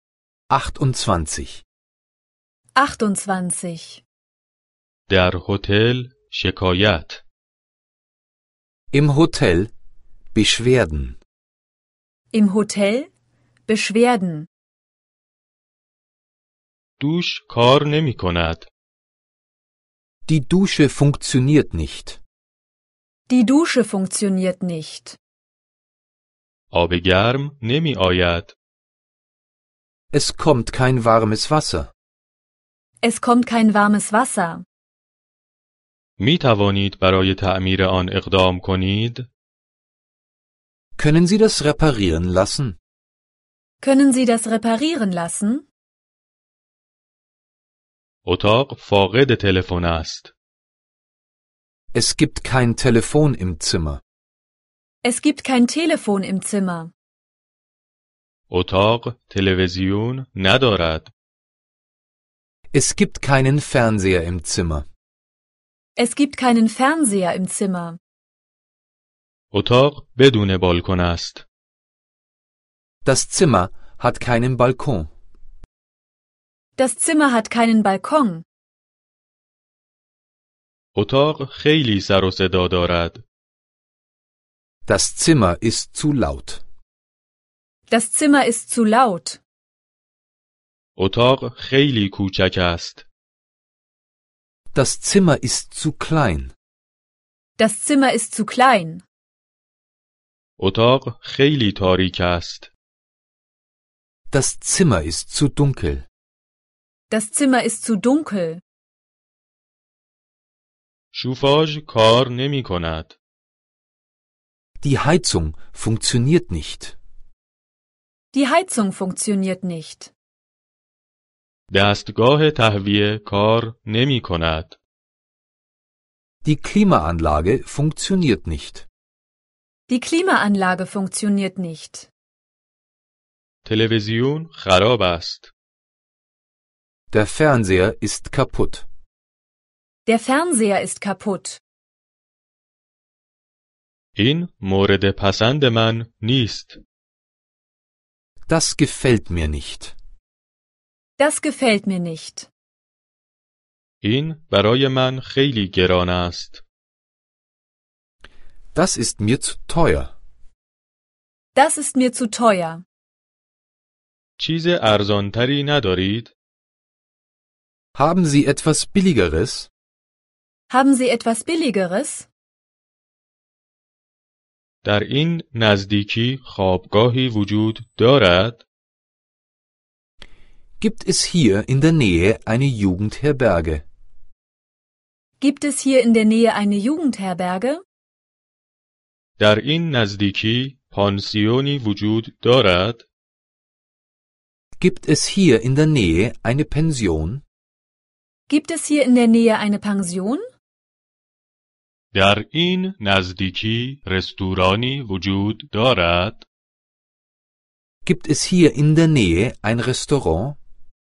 28. 28. در هتل شکایت Im Hotel Beschwerden. Im Hotel Beschwerden. دوش کار نمی کند Die Dusche funktioniert nicht. Die Dusche funktioniert nicht. آب گرم نمی آید Es kommt kein warmes Wasser. Es kommt kein warmes Wasser. می توانید برای تعمیر آن اقدام کنید Können Sie das reparieren lassen? Können Sie das reparieren lassen? اتاق فاقد تلفن است Es gibt kein Telefon im Zimmer. Es gibt kein Telefon im Zimmer. اتاق تلویزیون ندارد Es gibt keinen Fernseher im Zimmer. Es gibt keinen Fernseher im Zimmer. اتاق بدون بالکن است Das Zimmer hat keinen Balkon. Das Zimmer hat keinen Balkon. اتاق خیلی سر و صدا دارد Das Zimmer ist zu laut. Das Zimmer ist zu laut. اتاق خیلی کوچک است Das Zimmer ist zu klein. Das Zimmer ist zu klein. اتاق خیلی تاریک است Das Zimmer ist zu dunkel. Das Zimmer ist zu dunkel. شوفاژ کار نمی کند Die Heizung funktioniert nicht. Die Heizung funktioniert nicht. دستگاه تهویه کار نمی کند Die Klimaanlage funktioniert nicht. Die Klimaanlage funktioniert nicht. تلویزیون خراب است Der Fernseher ist kaputt. Der Fernseher ist kaputt. این مورد پسند من نیست Das gefällt mir nicht. Das gefällt mir nicht. این برای من خیلی گران است Das ist mir zu teuer. Das ist mir zu teuer. چیز ارزانتری ندارید Haben Sie etwas Billigeres? Haben Sie etwas Billigeres? در این نزدیکی خوابگاهی وجود دارد Gibt es hier in der Nähe eine Jugendherberge? Gibt es hier in der Nähe eine Jugendherberge? در این نزدیکی پانسیونی وجود دارد Gibt es hier in der Nähe eine Pension? Gibt es hier in der Nähe eine Pension? در این نزدیکی رستورانی وجود دارد Gibt es hier in der Nähe ein Restaurant?